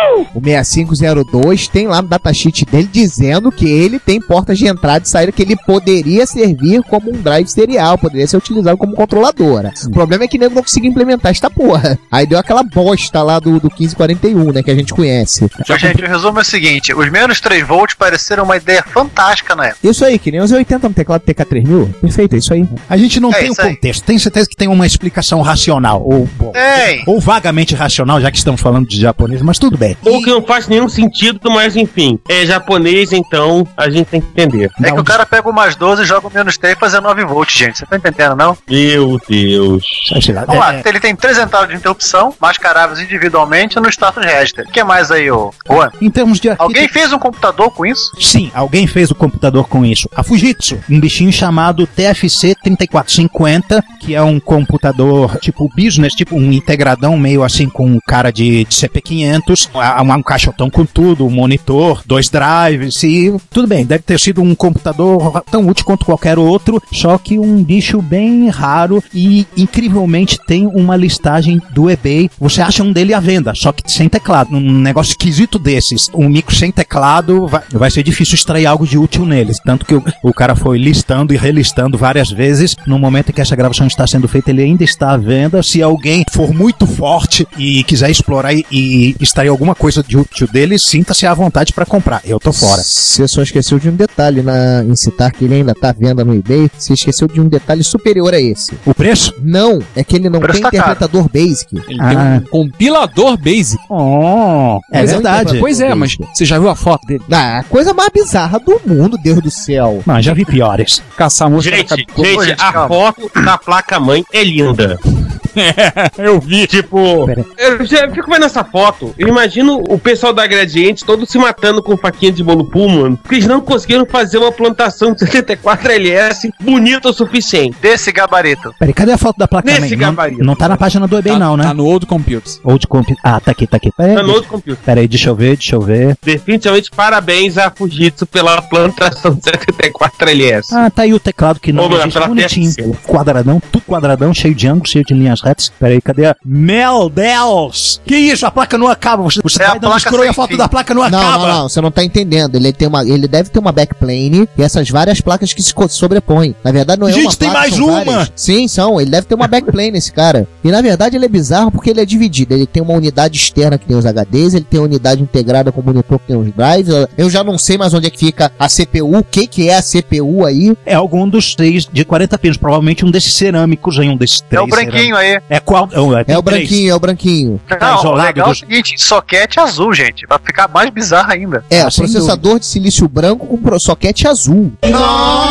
O 6502 tem lá no datasheet dele dizendo que ele tem portas de entrada e saída que ele poderia servir como um drive serial, poderia ser utilizado como controladora. O problema é que nego não conseguiu implementar esta porra. Aí deu aquela bosta lá do, do 1541, né, que a gente conhece. Mas, gente, o resumo é o seguinte: os menos 3 volts pareceram uma ideia fantástica na época. Isso aí, que nem os 80 no teclado TK3000. Perfeito, é isso aí. A gente não É tem o isso aí. contexto. Tenho certeza que tem uma explicação racional. Ou, bom, Tem! ou vagamente racional, já que estamos falando de japonês, mas tudo bem. Ou que não faz nenhum sentido, mas enfim. É japonês, então a gente tem que entender. É que o cara pega o mais 12 e joga o menos 3 e faz 9 volts, gente. Você tá entendendo, não? Meu Deus. Sei lá, Vamos é- lá, ele tem 3 entradas de interrupção, mascaráveis individualmente no status register. O que mais aí, ô Juan? Em termos de arquitetura. Alguém fez um computador com isso? Sim, alguém fez o computador com isso. A Fujitsu, um bichinho chamado TFC 3450, que é um computador tipo business, tipo um integradão meio assim com um cara de, de CP500, a- um, um caixotão com tudo, um monitor, dois drives e tudo bem. Deve ter sido um computador tão útil quanto qualquer outro, só que um bicho bem raro e incrivelmente tem uma listagem do eBay. Você acha um dele à venda, só que sem teclado. Um negócio esquisito desses. Um micro sem teclado vai, vai ser difícil extrair algo de útil neles. Tanto que o, o cara foi listando e relistando várias vezes. No momento em que essa gravação está sendo feita, ele ainda está à venda. Se alguém for muito forte e quiser explorar e, e extrair alguma coisa de útil dele, sinta-se à vontade para comprar. Eu tô fora. Você só esqueceu de um detalhe na, em citar que ele ainda tá à venda no eBay. Você esqueceu de um detalhe superior a esse. O preço? Não, é que ele não Preço tem tá caro. interpretador basic. Ele tem um compilador basic. Oh, Mas é é um verdade. interpretador Pois é, mas basic. você já viu a foto dele? Ah, a coisa mais bizarra do mundo, Deus do céu. Não, já vi piores. Caçar a moça Gente, pela cabeça. gente, gente, a calma. foto da placa-mãe é linda. Eu vi. Tipo, Pera. eu já fico vendo essa foto. Eu imagino o pessoal da Gradiente todo se matando com faquinha de bolo Pullman, porque eles não conseguiram fazer uma plantação de 74LS bonita o suficiente. Desse gabarito. Peraí, cadê a foto da placa Nesse mãe? gabarito. Não, não tá na página do eBay, tá, não, né? Tá no Old Computers. Old Comp. Ah, tá aqui, tá aqui. Peraí, Tá no deixa, outro computador. peraí, deixa eu ver, deixa eu ver. Definitivamente, parabéns a Fujitsu pela plantação de 74LS. Ah, tá aí o teclado que não Ô, meu, existe. pela Bonitinho. TFC. Quadradão, tudo quadradão, cheio de ângulo, cheio de linhas retas. Peraí, cadê a. Meu Deus! Que isso? A placa não acaba. Você, você É tá a aí dando placa escuro e a sem foto fim. da placa não, Não, acaba. não, não, você não tá entendendo. Ele, tem uma, ele deve ter uma backplane e essas várias placas que se co- sobrepõem. Na verdade, não é Gente, uma tem placa, mais são uma! várias. Sim, são. Ele deve ter uma backplane, esse cara. E na verdade, ele é bizarro porque ele é dividido. Ele tem uma unidade externa que tem os HDs, ele tem uma unidade integrada com o monitor que tem os drives. Eu já não sei mais onde é que fica a CPU, o que, que é a CPU aí. É algum dos três de 40 pinos. Provavelmente um desses cerâmicos aí, um desses três. é o branquinho aí. cerâmicos. É qual? É, É tem o três. branquinho, é o branquinho. Tá não, o isolado legal é o dos- seguinte, soquete azul, gente. Pra ficar mais bizarro ainda. É, Ah, o sem processador de silício branco com pro- soquete azul.